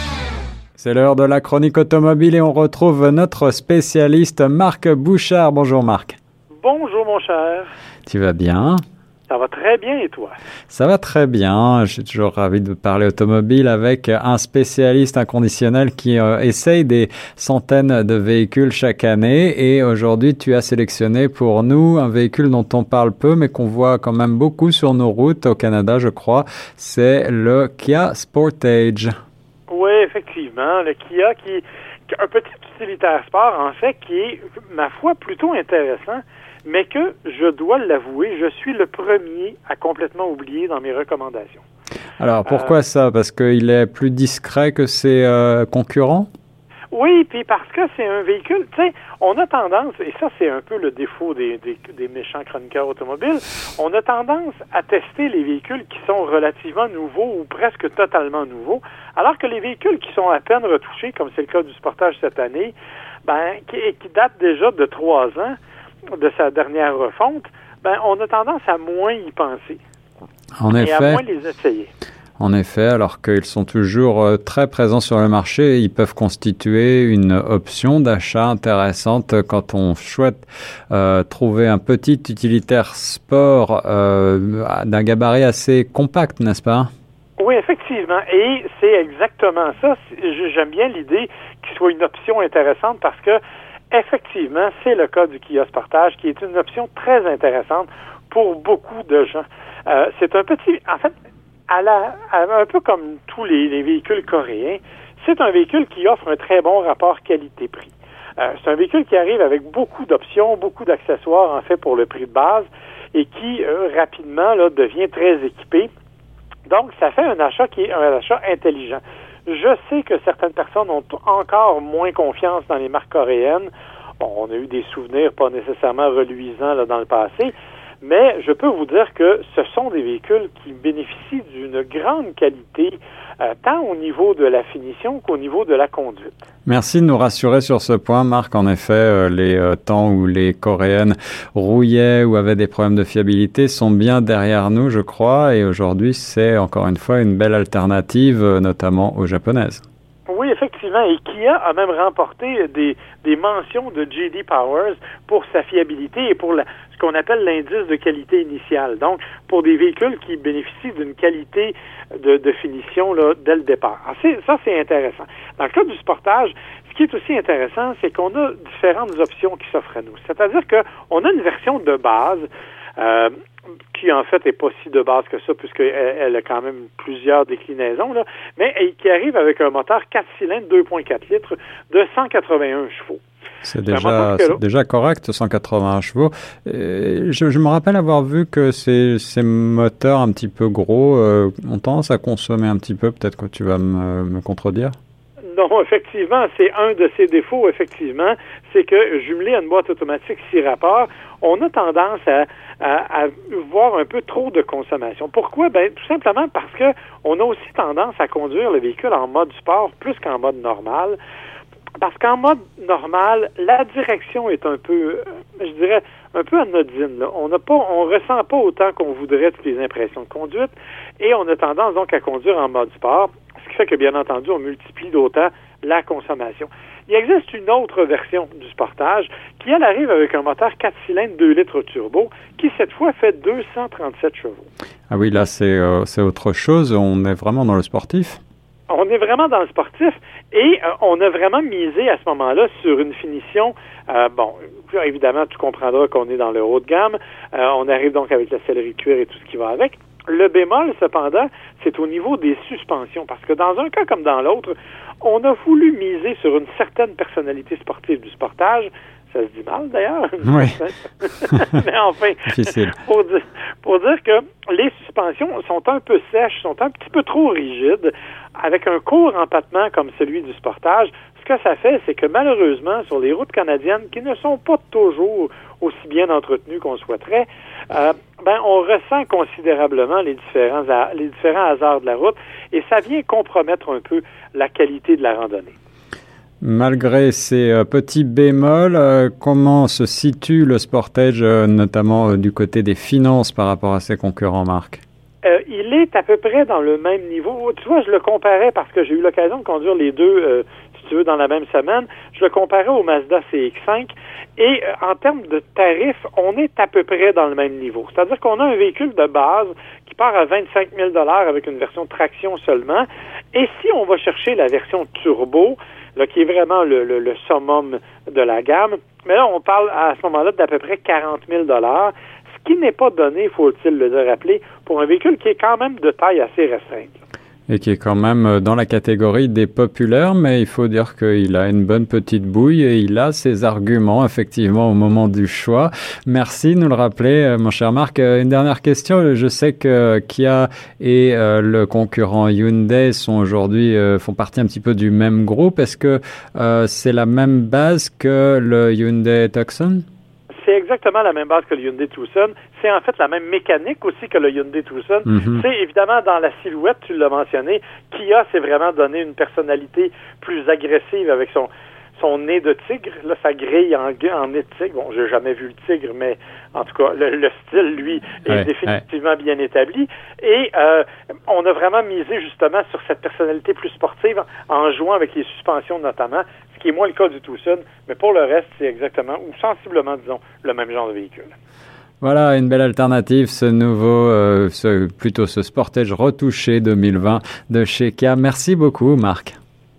C'est l'heure de la chronique automobile et on retrouve notre spécialiste Marc Bouchard. Bonjour Marc. Bonjour mon cher. Tu vas bien? Ça va très bien et toi? Ça va très bien. Je suis toujours ravi de parler automobile avec un spécialiste inconditionnel qui euh, essaye des centaines de véhicules chaque année. Et aujourd'hui, tu as sélectionné pour nous un véhicule dont on parle peu, mais qu'on voit quand même beaucoup sur nos routes au Canada, je crois. C'est le Kia Sportage. Oui, effectivement. Le Kia qui, un petit utilitaire sport, en fait, qui est, ma foi, plutôt intéressant mais que, je dois l'avouer, je suis le premier à complètement oublier dans mes recommandations. Alors, pourquoi euh, ça? Parce qu'il est plus discret que ses euh, concurrents? Oui, puis parce que c'est un véhicule, tu sais, on a tendance, et ça c'est un peu le défaut des, des, des, méchants chroniqueurs automobiles, on a tendance à tester les véhicules qui sont relativement nouveaux ou presque totalement nouveaux, alors que les véhicules qui sont à peine retouchés, comme c'est le cas du Sportage cette année, ben, qui, qui datent déjà de trois ans, de sa dernière refonte, ben, on a tendance à moins y penser. En et effet. à moins les essayer. En effet, alors qu'ils sont toujours euh, très présents sur le marché, ils peuvent constituer une option d'achat intéressante quand on souhaite euh, trouver un petit utilitaire sport euh, d'un gabarit assez compact, n'est-ce pas? Oui, effectivement. Et c'est exactement ça. J'aime bien l'idée qu'il soit une option intéressante parce que effectivement, c'est le cas du kiosque partage qui est une option très intéressante pour beaucoup de gens. Euh, c'est un petit, en fait, à la, un peu comme tous les, véhicules coréens, c'est un véhicule qui offre un très bon rapport qualité-prix. Euh, c'est un véhicule qui arrive avec beaucoup d'options, beaucoup d'accessoires en fait pour le prix de base et qui euh, rapidement là, devient très équipé. Donc, ça fait un achat qui est un achat intelligent. Je sais que certaines personnes ont encore moins confiance dans les marques coréennes. On a eu des souvenirs pas nécessairement reluisants là, dans le passé, mais je peux vous dire que ce sont des véhicules qui bénéficient d'une grande qualité, euh, tant au niveau de la finition qu'au niveau de la conduite. Merci de nous rassurer sur ce point, Marc. En effet, euh, les euh, temps où les Coréennes rouillaient ou avaient des problèmes de fiabilité sont bien derrière nous, je crois, et aujourd'hui, c'est encore une fois une belle alternative, notamment aux japonaises. Oui, effectivement. Et Kia a même remporté des, des mentions de JD Powers pour sa fiabilité et pour la, qu'on appelle l'indice de qualité initiale. Donc, pour des véhicules qui bénéficient d'une qualité de, finition là, dès le départ. ça, c'est intéressant. Dans le cas du sportage, ce qui est aussi intéressant, c'est qu'on a différentes options qui s'offrent à nous. C'est-à-dire qu'on a une version de base euh, qui en fait est pas si de base que ça, puisqu'elle elle a quand même plusieurs déclinaisons, là, mais qui arrive avec un moteur 4 cylindres 2.4 litres de 181 chevaux. C'est déjà, déjà correct, 180 chevaux. je, me rappelle avoir vu que ces, ces moteurs un petit peu gros euh, ont tendance à consommer un petit peu. Peut-être que tu vas me, me contredire. Non, effectivement, c'est un de ses défauts, effectivement, c'est que jumelé à une boîte automatique six rapports, on a tendance à, à, voir un peu trop de consommation. Pourquoi? Ben, tout simplement parce que on a aussi tendance à conduire le véhicule en mode sport plus qu'en mode normal. Parce qu'en mode normal, la direction est un peu, euh, je dirais, un peu anodine. On n'a pas, on ressent pas autant qu'on voudrait toutes les impressions de conduite, et on a tendance donc à conduire en mode sport, ce qui fait que bien entendu, on multiplie d'autant la consommation. Il existe une autre version du Sportage qui, elle, arrive avec un moteur 4 cylindres 2 litres turbo qui, cette fois, fait 237 chevaux. Ah oui, là, c'est euh, autre chose. On est vraiment dans le sportif? On est vraiment dans le sportif et euh, on a vraiment misé à ce moment-là sur une finition. Euh, bon, évidemment, tu comprendras qu'on est dans le haut de gamme. Euh, on arrive donc avec la sellerie cuir et tout ce qui va avec. Le bémol, cependant, c'est au niveau des suspensions, parce que dans un cas comme dans l'autre, on a voulu miser sur une certaine personnalité sportive du sportage. Ça se dit mal d'ailleurs. Oui. Mais enfin, Pour, dire, pour dire que les suspensions sont un peu sèches, sont un petit peu trop rigides avec un court empattement comme celui du sportage, ce que ça fait, c'est que malheureusement, sur les routes canadiennes, qui ne sont pas toujours aussi bien entretenues qu'on souhaiterait, euh, ben, on ressent considérablement les différents, les différents hasards de la route et ça vient compromettre un peu la qualité de la randonnée. Malgré ces euh, petits bémols, euh, comment se situe le Sportage, notamment du côté des finances par rapport à ses concurrents, Marc? euh, il est à peu près dans le même niveau. Tu vois, je le comparais parce que j'ai eu l'occasion de conduire les deux, euh, si tu veux, dans la même semaine. Je le comparais au Mazda CX5 et euh, en termes de tarifs, on est à peu près dans le même niveau. C'est-à-dire qu'on a un véhicule de base qui part à 25 000 avec une version traction seulement. Et si on va chercher la version turbo, qui est vraiment le, le, le summum de la gamme, mais là, on parle à ce moment-là d'à peu près 40 000 ce qui n'est pas donné, faut-il le rappeler, pour un véhicule qui est quand même de taille assez restreinte et qui est quand même euh, dans la catégorie des populaires, mais il faut dire qu'il a une bonne petite bouille et il a ses arguments effectivement au moment du choix. Merci de nous le rappeler, euh, mon cher Marc. Euh, une dernière question. Je sais que Kia et le concurrent Hyundai sont aujourd'hui font partie un petit peu du même groupe. Est-ce que c'est la même base que le Hyundai Tucson? C'est exactement la même base que le Hyundai Tucson. C'est en fait la même mécanique aussi que le Hyundai Tucson. Mhm. C'est évidemment dans la silhouette, tu l'as mentionné, Kia s'est vraiment donné une personnalité plus agressive avec son son nez de tigre, là, ça grille en, en nez de tigre. Bon, j'ai jamais vu le tigre, mais en tout cas, le, style, lui, est définitivement bien établi. Et euh, on a vraiment misé justement sur cette personnalité plus sportive en jouant avec les suspensions notamment, ce qui est moins le cas du Tucson, mais pour le reste, c'est exactement, ou sensiblement, disons, le même genre de véhicule. Voilà une belle alternative, ce nouveau, euh, ce, plutôt ce Sportage retouché 2020 de chez Kia. Merci beaucoup, Marc